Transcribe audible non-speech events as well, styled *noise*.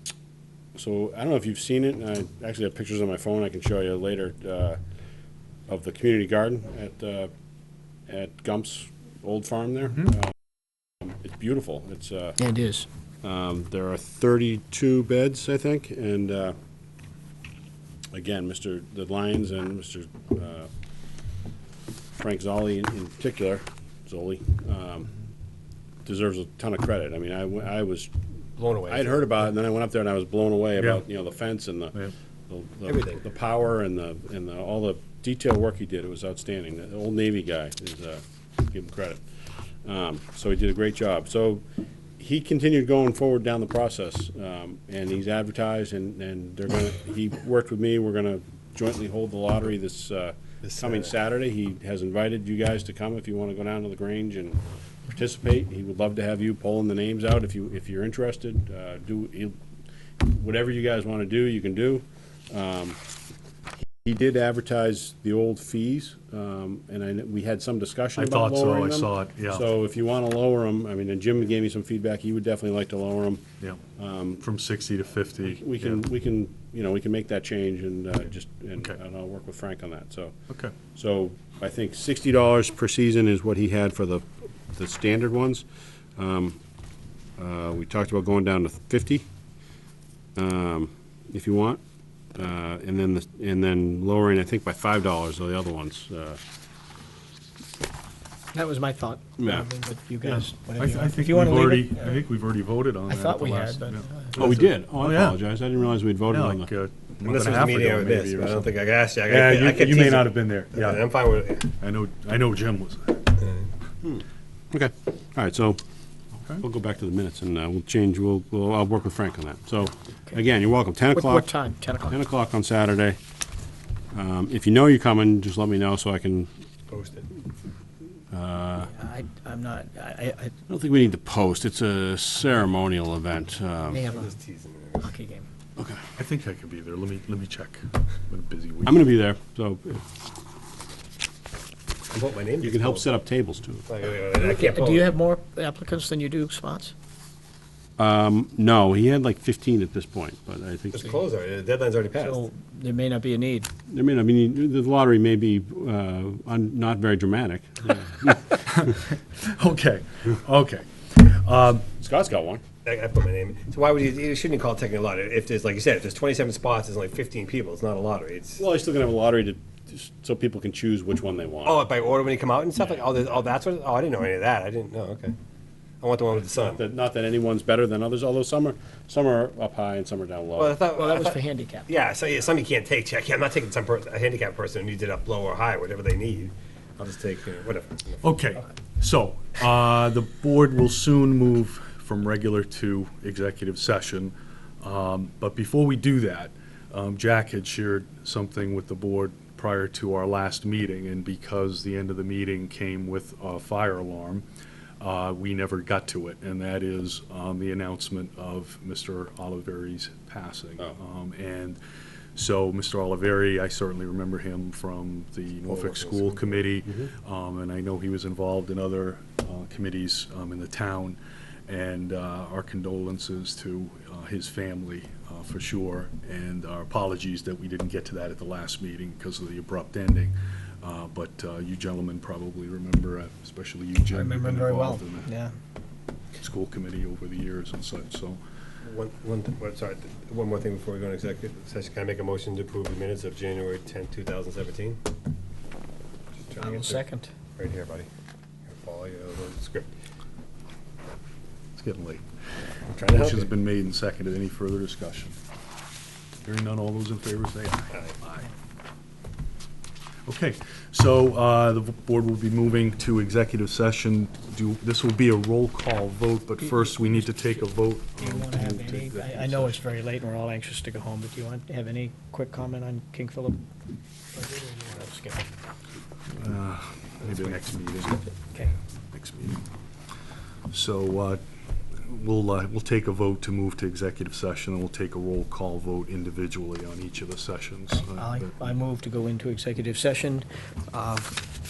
so I don't know if you've seen it, and I actually have pictures on my phone I can show you later, uh, of the community garden at, uh, at Gump's old farm there. Um, It's beautiful. It's, uh, Yeah, it is. um, there are 32 beds, I think, and, uh, again, Mr. The Lyons and Mr. uh, Frank Zolli in- in particular, Zoli, um, deserves a ton of credit. I mean, I, w- I was blown away. I'd heard about it, and then I went up there and I was blown away Yeah. about, you know, the fence and Yeah. the, the- the- Everything. The power and the, and the, all the detail work he did, it was outstanding. The old Navy guy is, uh, give him credit. Um, so he did a great job. So he continued going forward down the process, um, and he's advertised and, and they're gonna, he worked with me, we're gonna jointly hold the lottery this, uh, This coming Saturday. He has invited you guys to come if you wanna go down to the Grange and participate. He would love to have you pulling the names out if you, if you're interested. Uh, do, he'll- whatever you guys wanna do, you can do. Um, He did advertise the old fees, um, and I, kn- we had some discussion I about thought so. lowering I them. saw it, yeah. So if you want to lower them, I mean, and Jim gave me some feedback, he would definitely like to lower them. Yeah, Um, from 60 to 50. We can, we can, you know, we can make that change and uh, just, and Okay. and I'll work with Frank on that, so. Okay. So I think sixty dollars per season is what he had for the, the standard ones. Um, uh, We talked about going down to fifty, um, if you want. Uh, And then, the- and then lowering, I think, by five dollars or the other ones. uh, That was my thought. Yeah. Um, But you Yeah. guys, whatever you I th- I want. If think you we've want to already, leave it, I think we've already voted on that. at thought the we had, last- but, yeah. uh, Oh, we did? Oh, I yeah. apologize. I didn't realize we'd voted Yeah, on like the. a month This and a was half media ago with this, maybe but or I don't something. think I asked you. I Yeah, could- I you- could you may tease not it. Uh, have been there. I'm Yeah, fine with it. Uh, I know, I know Jim was. Okay, all right, so we'll go back to the minutes and uh, we'll change, we'll, we'll- I'll work with Frank on that. So, again, you're welcome. Ten What, o'clock. what time? 10 o'clock? 10 o'clock on Saturday. Um, If you know you're coming, just let me know so I can, Posted. I, I'm not, I, I- I don't think we need to post, it's a ceremonial event. I Um, may have a Just teasing. hockey game. I think I could be there. Let me, let me check. Been a busy week. I'm going to be there, so if I want my name. you can help set up tables too. uh, I can't Do you vote. have more applicants than you do spots? No, he had like 15 at this point, but I think It's closed already. The deadline's already passed. So there may not be a need. I mean, I mean, the lottery may be uh, un- not very *laughs* dramatic. Okay, okay. Scott's got one. I, I put my name. So why would you, you shouldn't call it technically a lottery? If there's, like you said, if there's twenty-seven spots, there's only fifteen people. It's not a lottery. It's, Well, he's still going to have a lottery to, just so people can choose which one they want. oh, by order when you come out and stuff like, oh, there's, oh, that's what, oh, I didn't know any of that. I didn't know, okay. I want the one with the sun. That- Not that anyone's better than others, although some are, some are up high and some are down Well, I low. thought. Well, that I was thought- for handicap. Yeah, so yeah, some you can't take. Check. I'm not taking some person, a handicapped person who needs it up low or high, whatever they need. I'll just take you know, whatever. Okay, so, uh, the board will soon move from regular to executive session. Um, But before we do that, um, Jack had shared something with the board prior to our last meeting, and because the end of the meeting came with a fire alarm, uh, we never got to it, and that is um, the announcement of Mr. Oliveri's passing. Um, And so, Mr. Oliveri, I certainly remember him from the Norfolk School Committee, Mm-hmm. um, and I know he was involved in other uh, committees um, in the town, and uh, our condolences to uh, his family, uh, for sure, and our apologies that we didn't get to that at the last meeting because of the abrupt ending. Uh, But uh, you gentlemen probably remember, uh, especially you, Jim. I you've been remember very well, involved in the- yeah. school committee over the years and such, so. One, one, th- what- sorry, th- one more thing before we go into executive session. Can I make a motion to approve the minutes of January 10, 2017? Just trying I to will get the- second. Right here, buddy. Here, Follow your little script. It's getting late. I'm trying to help Motion's you. been made and seconded. Any further discussion? Hearing none, all those in favor say aye. Aye. Okay, so uh, the board will be moving to executive session. Do, this will be a roll call vote, but first we need to take a vote. Do you um, want to have to any, executive I, I know it's session. very late and we're all anxious to go home, but do you want to have any quick comment on King Philip? Maybe next meeting, Okay. next meeting. So uh, we'll, uh, we'll take a vote to move to executive session, and we'll take a roll call vote individually on each of the sessions. uh, I, that- I move to go into executive session. Uh,